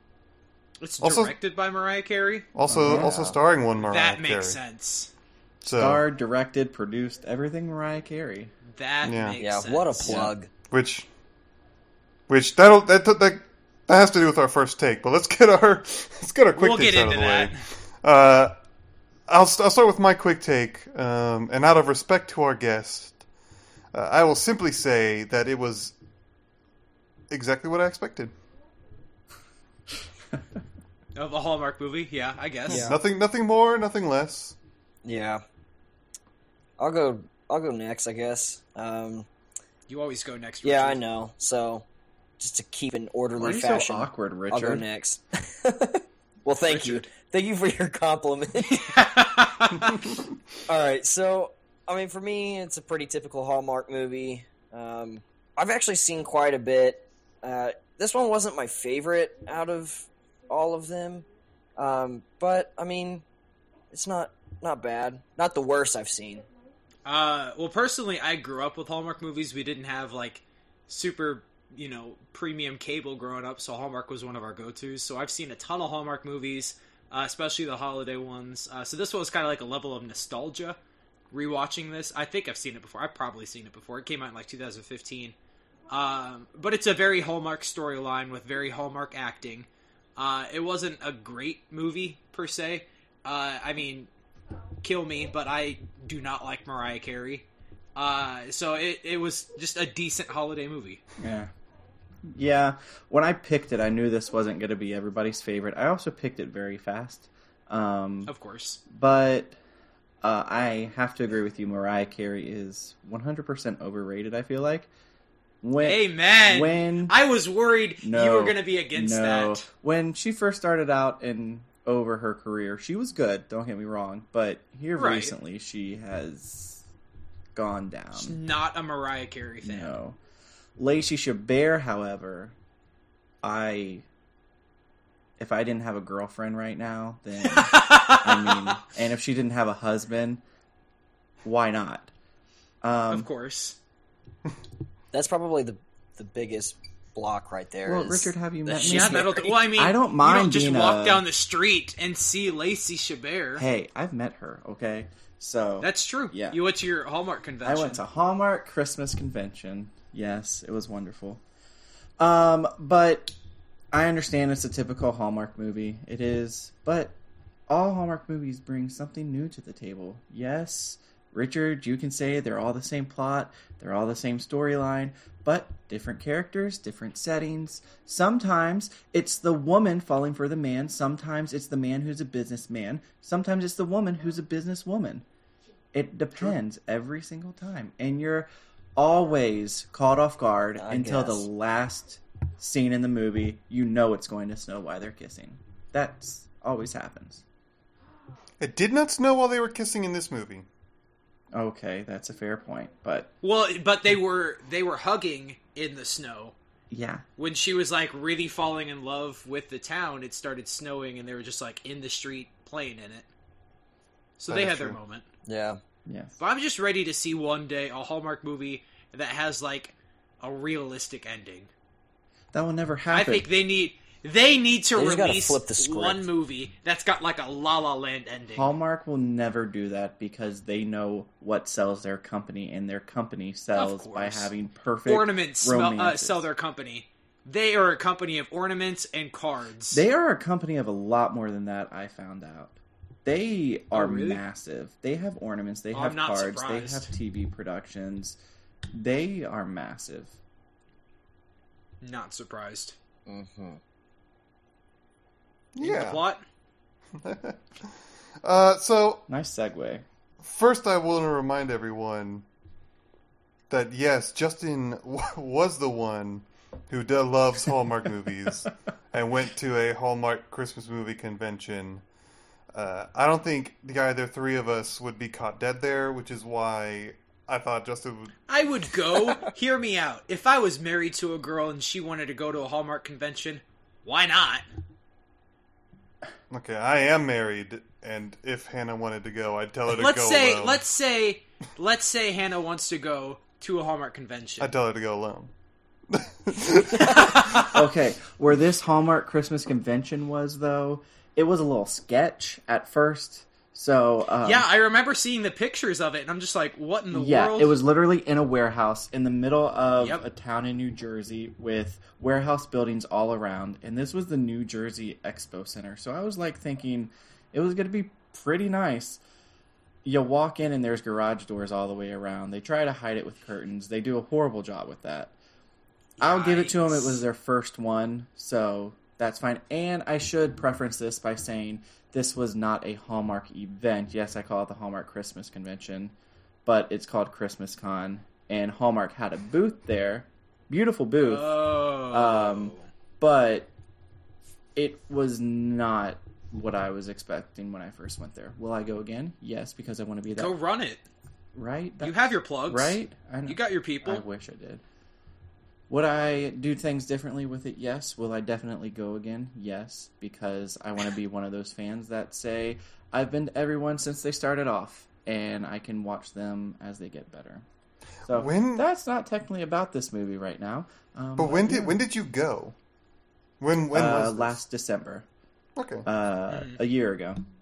It's Also- directed by Mariah Carey. Also, Oh, yeah. also starring one Mariah that Carey. makes sense. So, Starred, directed, produced, everything Mariah Carey. That Yeah. makes Yeah, sense. what a plug. which, which that'll that that that that has to do with our first take. But let's get our let's get our quick We'll takes get out into of the that. way. Uh, I'll, st- I'll start with my quick take, um, and out of respect to our guest, uh, I will simply say that it was exactly what I expected. Of a Hallmark movie, yeah, I guess. Yeah. Nothing, nothing more, nothing less. Yeah, I'll go. I'll go next, I guess. Um, You always go next. yeah, Richard. I know. So, just to keep an orderly Why are you so fashion, awkward, I'll go Richard? next. well, thank Richard. you, thank you for your compliment. All right, so I mean, for me, it's a pretty typical Hallmark movie. Um, I've actually seen quite a bit. Uh, this one wasn't my favorite out of all of them, um, but I mean, it's not not bad. Not the worst I've seen. Uh, well, personally, I grew up with Hallmark movies. We didn't have like super, you know, premium cable growing up, so Hallmark was one of our go-tos. So I've seen a ton of Hallmark movies, uh, especially the holiday ones. Uh, so this one was kind of like a level of nostalgia. Rewatching this, I think I've seen it before. I've probably seen it before. It came out in like 2015. Um, but it's a very Hallmark storyline with very Hallmark acting. Uh, it wasn't a great movie per se. Uh, I mean, kill me, but I do not like Mariah Carey. Uh, so it, it was just a decent holiday movie. Yeah. Yeah. When I picked it, I knew this wasn't going to be everybody's favorite. I also picked it very fast. Um, Of course. but uh, I have to agree with you. Mariah Carey is 100% overrated, I feel like. When, Amen. When I was worried you No, were going to be against that. When she first started out and over her career, she was good, don't get me wrong, but here Right. recently she has gone It's down. not a Mariah Carey fan. Um, No. Lacey Chabert, however, I if I didn't have a girlfriend right now, then I mean and if she didn't have a husband, why not? Um of course. That's probably the the biggest block right there. Well, is Richard, have you that met me? she's Yeah, that'll. married. well, I mean, I don't You mind don't just being walk a- down the street and see Lacey Chabert. Hey, I've met her, okay? So That's true. Yeah. You went to your Hallmark I convention. went to Hallmark Christmas convention. Yes, it was wonderful. Um, but I understand it's a typical Hallmark movie. It is, but all Hallmark movies bring something new to the table. Yes, Richard, you can say they're all the same plot, they're all the same storyline, but different characters, different settings. Sometimes it's the woman falling for the man, sometimes it's the man who's a businessman, sometimes it's the woman who's a businesswoman. It depends every single time. And you're always caught off guard I until the guess. last scene in the movie. You know it's going to snow while they're kissing. That's always happens. It did not snow while they were kissing in this movie. Okay, that's a fair point. But Well, but they were they were hugging in the snow yeah, when she was like really falling in love with the town. It started snowing and they were just like in the street playing in it. So That they is had their true. moment. Yeah, yes. But I'm just ready to see one day a Hallmark movie that has like a realistic ending. That will never I happen. think they need they need to They just gotta release flip the script. one movie that's got like a La La Land ending. Hallmark will never do that because they know what sells their company, and their company sells by course. having perfect ornaments smell, uh, romances. sell their company. They are a company of ornaments and cards. They are a company of a lot more than that. I found out. They are Oh, really? massive. They have ornaments. They Oh, have I'm not cards. They have surprised. TV productions. They are massive. Not surprised. mm-hmm. The Yeah. plot. Uh, so Nice segue. First, I want to remind everyone that yes, Justin w- was the one who do- loves Hallmark movies and went to a Hallmark Christmas movie convention. Uh, I don't think the either three of us would be caught dead there, which is why I thought Justin would. I would go. hear me out. If I was married to a girl and she wanted to go to a Hallmark convention, why not? Okay, I am married, and if Hannah wanted to go, I'd tell her to Let's go say, alone. let's say, let's say Hannah wants to go to a Hallmark convention. I'd tell her to go alone. okay, where this Hallmark Christmas convention was though, it was a little sketch at first. So um, yeah, I remember seeing the pictures of it, and I'm just like, what in the yeah, world? it was literally in a warehouse in the middle of Yep. a town in New Jersey with warehouse buildings all around, and this was the New Jersey Expo Center. So I was like thinking it was going to be pretty nice. You walk in and there's garage doors all the way around. They try to hide it with curtains. They do a horrible job with that. I'll give it to them. It Yikes. was their first one, so that's fine. And I should preference this by saying this was not a Hallmark event. Yes, I call it the Hallmark Christmas Convention, but it's called Christmas Con, and Hallmark had a booth there, beautiful booth, Oh. Um, but it was not what I was expecting when I first went there. Will I go again? Yes, because I want to be that go run it. right. You That- have your plugs, right. I know. You got your I people. wish I did. Would I do things differently with it? Yes. Will I definitely go again? Yes, because I want to be one of those fans that say I've been to everyone since they started off, and I can watch them as they get better. So When- that's not technically about this movie right now. Um, But when yeah. did when did you go? When when uh, was this? last December, Okay, uh, Mhm. a year ago,